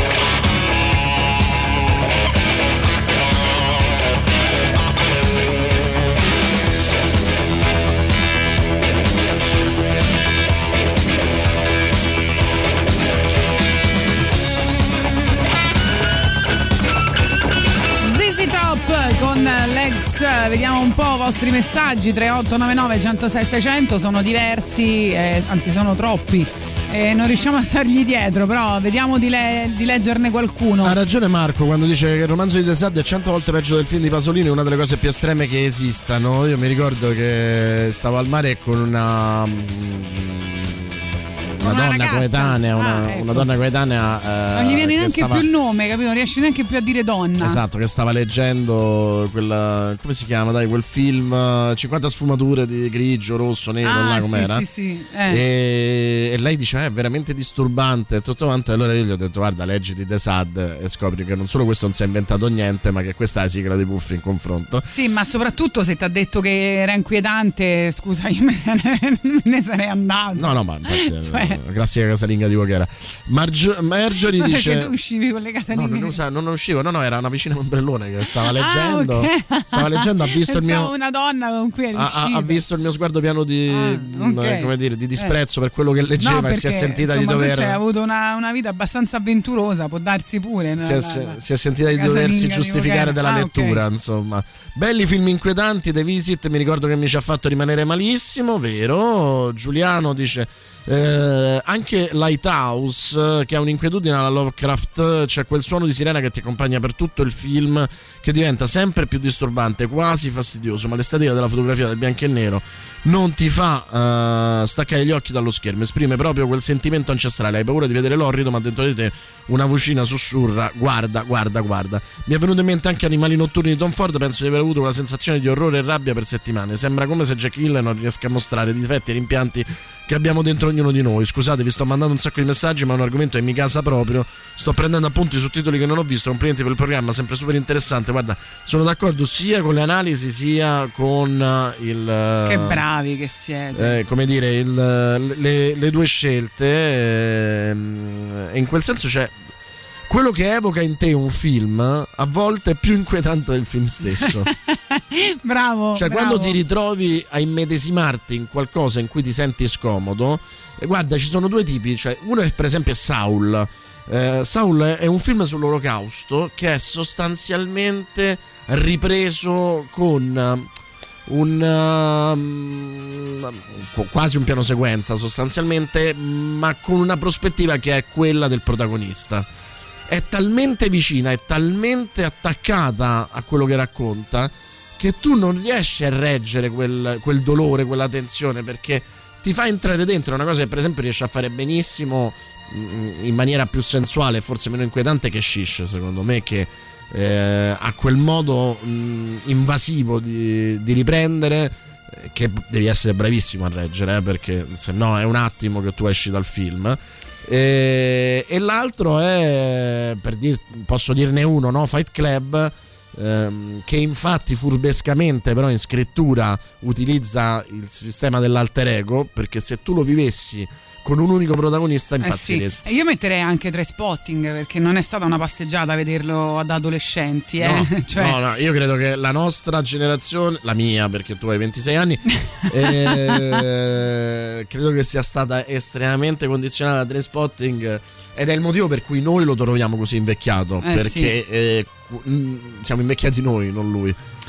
Vostri messaggi 3899 106 600 sono diversi, eh, anzi sono troppi. Eh, non riusciamo a stargli dietro, però vediamo di, le- di leggerne qualcuno. Ha ragione Marco quando dice che il romanzo di De Sade è cento volte peggio del film di Pasolini, è una delle cose più estreme che esistano. Io mi ricordo che stavo al mare con una. Mm, Una, una donna coetanea, una, Ah, ecco. una donna coetanea. eh, non gli viene che neanche stava- più il nome, capito? Non riesce neanche più a dire donna. Esatto, che stava leggendo quel. come si chiama? Dai, quel film eh, 50 sfumature di grigio, rosso, nero, Ah, là sì, com'era. sì, sì. Eh. E, e lei dice: "Ah, È veramente disturbante e tutto quanto. E allora io gli ho detto: Guarda, leggi di The Sad e scopri che non solo questo non si è inventato niente, ma che questa è la sigla di Puffy in confronto. Sì, ma soprattutto se ti ha detto che era inquietante, scusa, io me, ne, ne sarei andato. No, no, ma infatti, Cioè- una classica casalinga di Voghera. Margio- Marjorie Perché dice: tu uscivi con le No, casalinghe. non, usa- non uscivo, no, no, era una vicina ombrellone che stava leggendo. Ah, ok. Stava leggendo, ha visto il mio. una donna con cui Ha, ha- ha visto il mio sguardo pieno di, mh, ok. come dire, di disprezzo per quello che leggeva No, e si è perché, sentita insomma, di dover. Cioè, hai avuto una, una vita abbastanza avventurosa, può darsi pure. si, è, la- si- la- si è sentita di la doversi di giustificare della Ah, lettura, insomma. Belli film inquietanti, The Visit, mi ricordo che mi ci ha fatto rimanere malissimo, vero? Giuliano dice. Eh, anche Lighthouse, eh, che ha un'inquietudine alla Lovecraft, c'è quel suono di sirena che ti accompagna per tutto il film, che diventa sempre più disturbante, quasi fastidioso, ma l'estetica della fotografia del bianco e nero non ti fa eh, staccare gli occhi dallo schermo, esprime proprio quel sentimento ancestrale. Hai paura di vedere l'orrido, ma dentro di te una vocina sussurra: guarda, guarda, guarda. Mi è venuto in mente anche Animali notturni di Tom Ford. Penso di aver avuto una sensazione di orrore e rabbia per settimane. Sembra come se Jack Hill non riesca a mostrare difetti e rimpianti che abbiamo dentro ognuno di noi. Scusate, vi sto mandando un sacco di messaggi, ma è un argomento che mi casa proprio. Sto prendendo appunti su titoli che non ho visto. Complimenti per il programma, sempre super interessante. Guarda, sono d'accordo sia con le analisi sia con eh, il. eh, Che bravi che siete. eh, come dire, il- le, le due scelte. ehm, e in quel senso c'è. Quello che evoca in te un film a volte è più inquietante del film stesso. bravo. Cioè, bravo. quando ti ritrovi a immedesimarti in qualcosa in cui ti senti scomodo, e guarda, ci sono due tipi. Cioè, uno è per esempio Saul. Eh, Saul è un film sull'olocausto che è sostanzialmente ripreso con eh, un um, qu- quasi un piano sequenza sostanzialmente, ma con una prospettiva che è quella del protagonista. È talmente vicina, è talmente attaccata a quello che racconta che tu non riesci a reggere quel, quel dolore, quella tensione perché ti fa entrare dentro. È una cosa che, per esempio, riesce a fare benissimo mm, in maniera più sensuale, forse meno inquietante che Shish, secondo me, che eh, ha quel modo mh, invasivo di, di riprendere eh, che devi essere bravissimo a reggere eh, perché se no è un attimo che tu esci dal film e, e l'altro è per dir, posso dirne uno no? Fight Club ehm, che infatti furbescamente però in scrittura utilizza il sistema dell'alter ego perché se tu lo vivessi con un unico protagonista Eh sì. impazziresti io metterei anche tre spotting perché non è stata una passeggiata vederlo ad adolescenti. Eh? No, Cioè, no, no, io credo che la nostra generazione, la mia perché tu hai 26 anni, eh, credo che sia stata estremamente condizionata da Trainspotting ed è il motivo per cui noi lo troviamo così invecchiato, Eh, perché sì. eh, mm, siamo invecchiati noi, non lui.